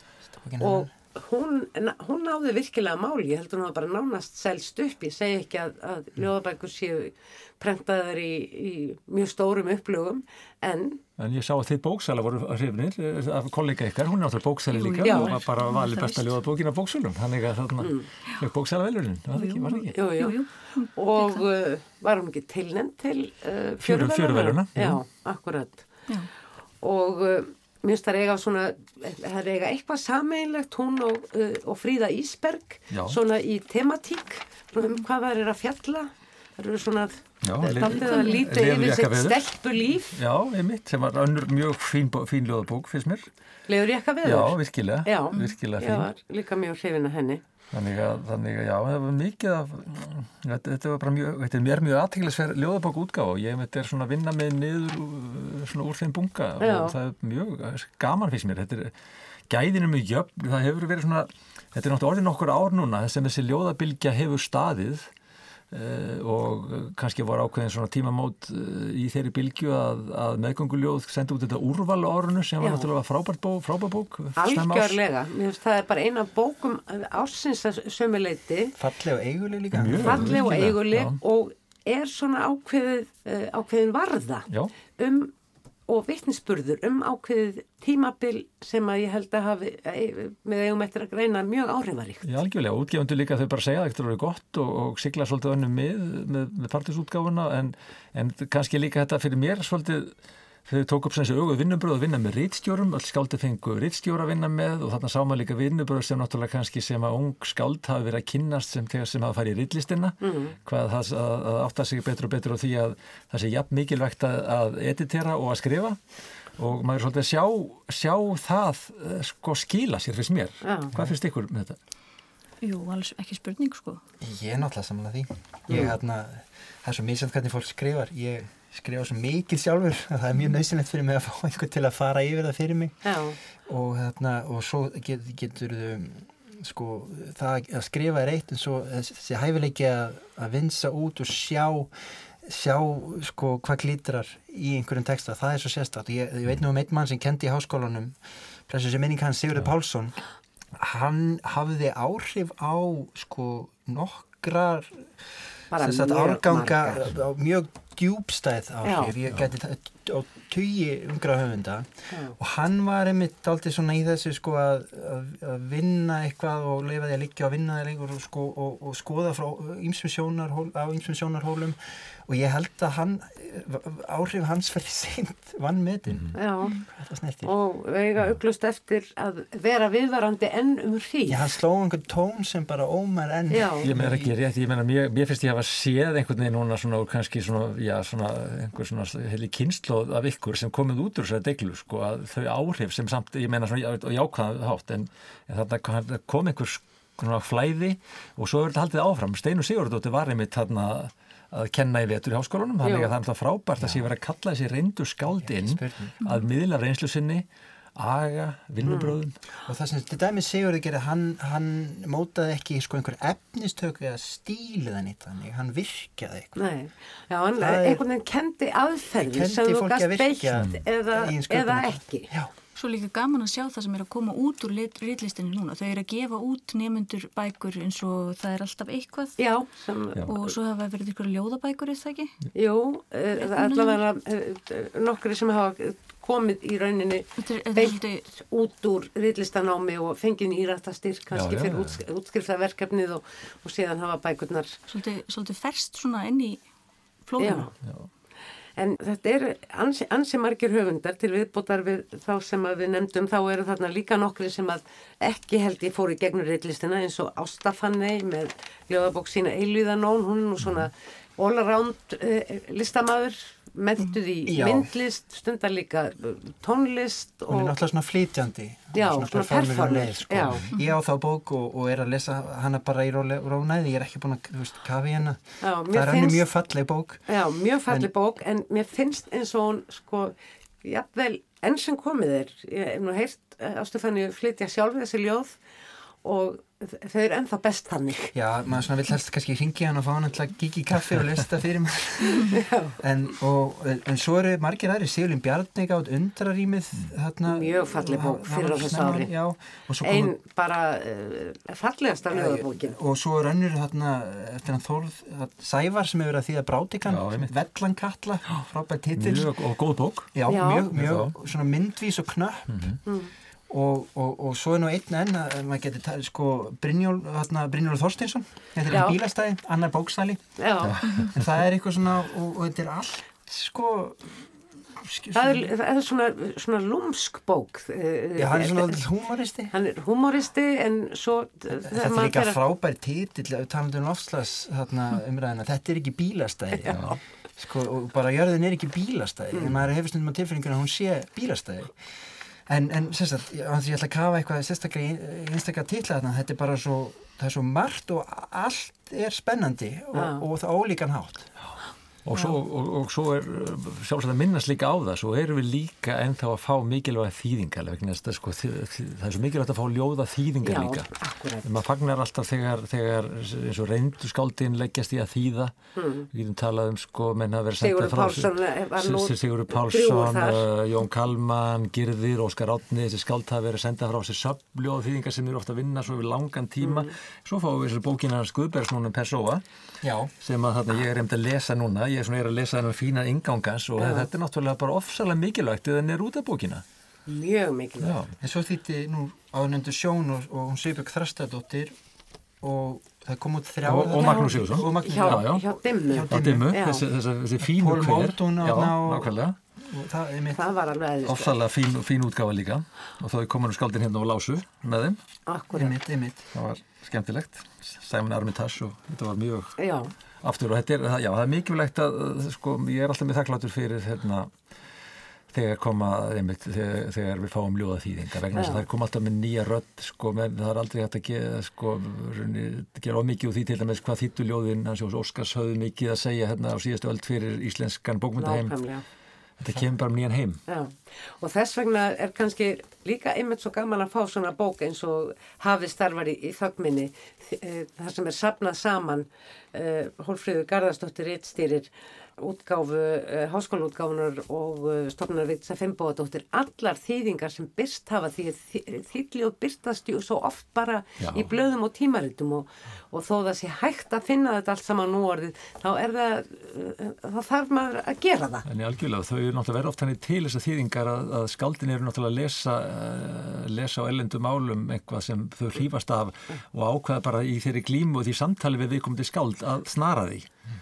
og hún, hún náði virkilega máli, ég heldur hún hafa bara nánast selst upp, ég segi ekki að, að ljóðabækur séu prentaðar í, í mjög stórum upplögum en En ég sá að þið bóksala voru hrifnir eh, af kollega ykkar, hún er bóksali Jú, líka já. og var bara valið besta víst. ljóðabókin af bóksölum, þannig að þarna Mm. fekk bóksala velunin, var það ekki? Var það ekki? jú, jú, Jú, og uh, var hún ekki tilnend til uh, Fjöru- fjöruverðlauna, jú. Já, akkurat Já. og uh, mér finnst það eiga svona það er eiga eitthvað sameinlegt hún og, uh, og Fríða Ísberg Já. svona í tematík um hvað það er að fjalla það eru svona Já, daldið að líti yfir sitt stelpu líf Já, einmitt, sem var önnur mjög fín, fín ljóðabók, finnst mér. Leður ég eitthvað við Já, virkilega, Já, virkilega fín. var líka mjög hrifin að henni Þannig að, þannig að já, það var mikið af, þetta, var bara mjög, þetta er mér mjög aðteglisverð ljóðabók útgáfa og ég þetta er svona að vinna með niður svona úr þeim bunga Já. og það er mjög gaman fyrst mér, þetta er gæðinu mjög jöfn, það hefur verið svona, þetta er náttúrulega orðin okkur ár núna sem þessi ljóðabilgja hefur staðið og kannski var ákveðin svona tímamót uh, í þeirri bilgju að, að meðgönguljóð sendi út þetta úrval árunu sem var Já. náttúrulega frábært bó, frábært bók. Algjörlega, það er bara eina bókum ársins að sömuleiti Falleg og eiguleg líka. Mjög. falleg og eiguleg já. og er svona ákveðið, ákveðin varða Já, um og vittnisspurður um ákveðið tímabil sem að ég held að hafi með eigum eftir að greina mjög áhrifaríkt. Já, algjörlega, útgefundur líka þau bara segja að þetta eru gott og, og sigla svolítið önnum með, með, með partisútgáfuna en, en kannski líka þetta fyrir mér svolítið þau tók upp sem þessi augu vinnubröð að vinna með rítstjórum, öll skáldi fengu rítstjóra að vinna með og þarna sá maður líka vinnubröð sem náttúrulega kannski sem að ung skáld hafi verið að kynnast sem þegar sem hafa farið í rítlistina mm. hvað það að, að átta sig betur og betur á því að það sé jafn mikilvægt að, að editera og að skrifa og maður er svolítið að sjá, sjá það eh, sko skila sér fyrst mér. Já. Hvað finnst ykkur með þetta? Jú, alls ekki spurning sko. Ég er náttúrulega saman að því. Ég, hérna, það er svo misjant hvernig fólk skrifar. Ég skrifa svo mikið sjálfur að það er mjög nöðsynlegt fyrir mig að fá einhvern til að fara yfir það fyrir mig. Já, Og, hérna, og svo get, getur þau, sko, það að skrifa er eitt en svo þessi hæfileiki að, að vinsa út og sjá sjá sko hvað glítrar í einhverjum texta, það er svo sérstætt ég, ég veit nú um einn mann sem kendi í háskólanum pressu sem minning hans Sigurður Pálsson. Hann hafði áhrif á sko nokkrar sagt, mjög árganga mjög djúbstæð áhrif, ég gæti á tugi ungra höfunda. Já. og hann var einmitt aldrei svona í þessu sko að, að, að vinna eitthvað og leifa því að liggja og vinna því lengur og, sko, og, og skoða frá ýmsum sjónarhól, á ýmsum sjónarhólum. Og ég held að hann áhrif hans fyrir seint vann metin mm Já, þetta snertir. Og eiga auglust eftir að vera viðvarandi enn um hríð. Já, hann sló einhvern tón sem bara ómar enn. Já. Ég meina ekki rétt, ég meina, mér, mér finnst ég hafa séð einhvern veginn núna svona og kannski svona, já, svona einhver svona heili kynnslóð af ykkur sem komið út úr þessari deglu, sko, að þau áhrif sem samt, ég meina svona, og jákvæða hátt, en, en þarna kom einhver svona flæði og svo er þetta haldið áfram. Steinu Sigurðardóttir var einmitt þarna að kenna í vetur í háskólanum, þannig Já. að það er alltaf frábært að sé verið að kalla þessi reyndu skáld inn spurning. að miðla reynslu sinni, aga, vinnubröðum. og það sem til dæmis Sigurði gerði hann, hann mótaði ekki sko einhver efnistöku eða stílið hann eitt þannig, hann virkjaði eitthvað Nei, já, hann er- einhvern veginn kendi aðferðir Kenndi sem þú gast beitt eða, eða ekki. Já, Svo líka gaman að sjá það sem er að koma út úr rítlistinni núna. Þau eru að gefa út nefnendur bækur eins og það er alltaf eitthvað Já, sem, Já. og svo hafa verið ykkur ljóðabækur, er það ekki? jú, eh, allavega eh, nokkri sem hafa komið í rauninni svolítið, út úr riðlistanámi og fengið nýrættastyrk kannski Já, já, fyrir útsk útskriftaverkefnið og, og síðan hafa bækurnar svolítið, svolítið ferst svona inn í Já, flóðuna. en þetta er ansi, ansi margir höfundar til viðbótar við þá sem við nefndum, þá eru þarna líka nokkri sem að ekki held ég fór í gegnum reillistina eins og Ástafannei með ljóðabók sína Eilvíðanón, hún er nú svona all around uh, listamaður, mentuð í Já. myndlist, stundar líka eh, tónlist hún er og náttúrulega svona flytjandi Já, svona svona leið, sko. já. ég á þá bók og, og er að lesa hana bara í rónæði, ég er ekki búin að þú veist, kafa í hana Já, það er finnst- mjög falleg bók Já, mjög falli bók en mér finnst eins og hún sko, jafnvel, enn sem komið er ég hef nú heyrt Ástufanni flytja sjálf þessi ljóð og þau eru ennþá best þannig Já, maður svona vill helst kannski ringi hann og fá hann að gigi kaffi og lesta fyrir maður en, og, en svo eru margir aðri Sigurlín Bjarni gátt undrarýmið þarna, Mjög falleg bók fyrir á þessu ári. já, og svo ein komu- bara uh, fallegasta ljóðabókin og svo er önnur þarna eftir hann Þórð Sævar sem hefur verið að þýða Brátikan. Vellankatla, frábært titill Mjög og góð bók. Já, Já. mjög, mjög myndvís og knöpp Mm. Og, og, og svo er nú einn enn að maður getur talið sko Brynjól, Brynjól Þorsteinsson. Þetta er í bílastæði, annar bóksali. Já, en það er eitthvað svona og, og þetta er allt sko sk- það er, það er svona, svona lúmsk bók eh, Já, hann er svona húmoristi. hann er humoristi en svo Þetta er líka frábær titill talandi um lofslags þarna umræðina þetta er ekki bílastæði. Sko, og bara jörðin er ekki bílastæði. En maður hefur stundum á tilfinninguna að hún sé bílastæði en, en sérstætt, ég ætla að kafa eitthvað sérstaklega einstaklega titla þarna þetta er bara svo, það er svo margt og allt er spennandi og, og það ólíkan hátt Og svo, og, og svo er uh, sjálfsagt að minnast líka á það, svo erum við líka ennþá að fá mikilvæga þýðingar sko, það er svo mikilvægt að fá ljóða þýðingar Já, líka. akkurat. Maður fagnar alltaf þegar, þegar eins og reyndu skáldin leggjast í að þýða. Við getum talað um sko menn að vera Sigurður Pálsson var nú Sigurður Pálsson, uh, Jón Kalman Girðir, Óskar Átni, þessi skáld hafa verið að senda frá sér söfljóð þýðingar sem eru ofta að vinna svo við langan tíma. Svo fáum við þessar bókina hans Guðbergs núna Pessoa Já, sem að þarna ég er reynd að lesa núna ég er svona er að lesa þennan fína ingangans og þetta er náttúrulega bara ofsalega mikilvægt eða er út af bókina. Mjög mikilvægt. Já, en svo þýtti nú ánöndu Sjón og, og hún Sigurbjörg Þrastadóttir og það kom út þrjá Og- og Magnús Sigurðsson. og Magnús hjá, Já, já. hjá dimmu. Hjá dimmu, Já. þessi, þessi, þessi fínu hver Já, það Það var alveg. Ofsalega fín, fín útgáfa líka. Og þá er komin skáldin hérna og lásu með þeim. Einmitt, einmitt. Það var skemmtilegt. Simon Armitage og þetta var mjög Já, aftur og þetta er, já, það er mikilvægt að, sko, ég er alltaf með þakklátur fyrir hérna, þegar koma einmitt, þegar, þegar við fáum ljóða þýðingar vegna þess að það kom alltaf með nýja rödd sko, menn það er aldrei hægt að gera sko, raunni, gera of mikið úr því til dæmis hvað þýttu ljóðin, hans Jós Óskars höfðu mikið að segja hérna á síðastu öld fyrir íslenskan bókmyndaheim, nákvæmlega. Þetta kemur bara um nýjan heim. Já, og þess vegna er kannski líka einmitt svo gaman að fá svona bók eins og hafið starfar í, í þöggminni, þar sem er sapnað saman, uh, Hólfríður Garðarsdóttir Rittstýrir, útgáfu, uh, háskólaútgáfunar og uh, stofnar Ritsa Fimbóðadóttir, allar þýðingar sem byrst hafa því þýðli og byrstast ju svo oft bara Já. í blöðum og tímaritum og, og þó það sé hægt að finna þetta allt saman nú orðið, þá er það, uh, þá þarf maður að gera það. En í algjörlega, þau eru náttúrulega verið oft hannig til þessar þýðingar að, að skáldin eru náttúrulega að lesa, lesa á ellendum málum eitthvað sem þau hrífast af og ákveða bara í þeirri glímu og því samtali við viðkomandi skáld að snara því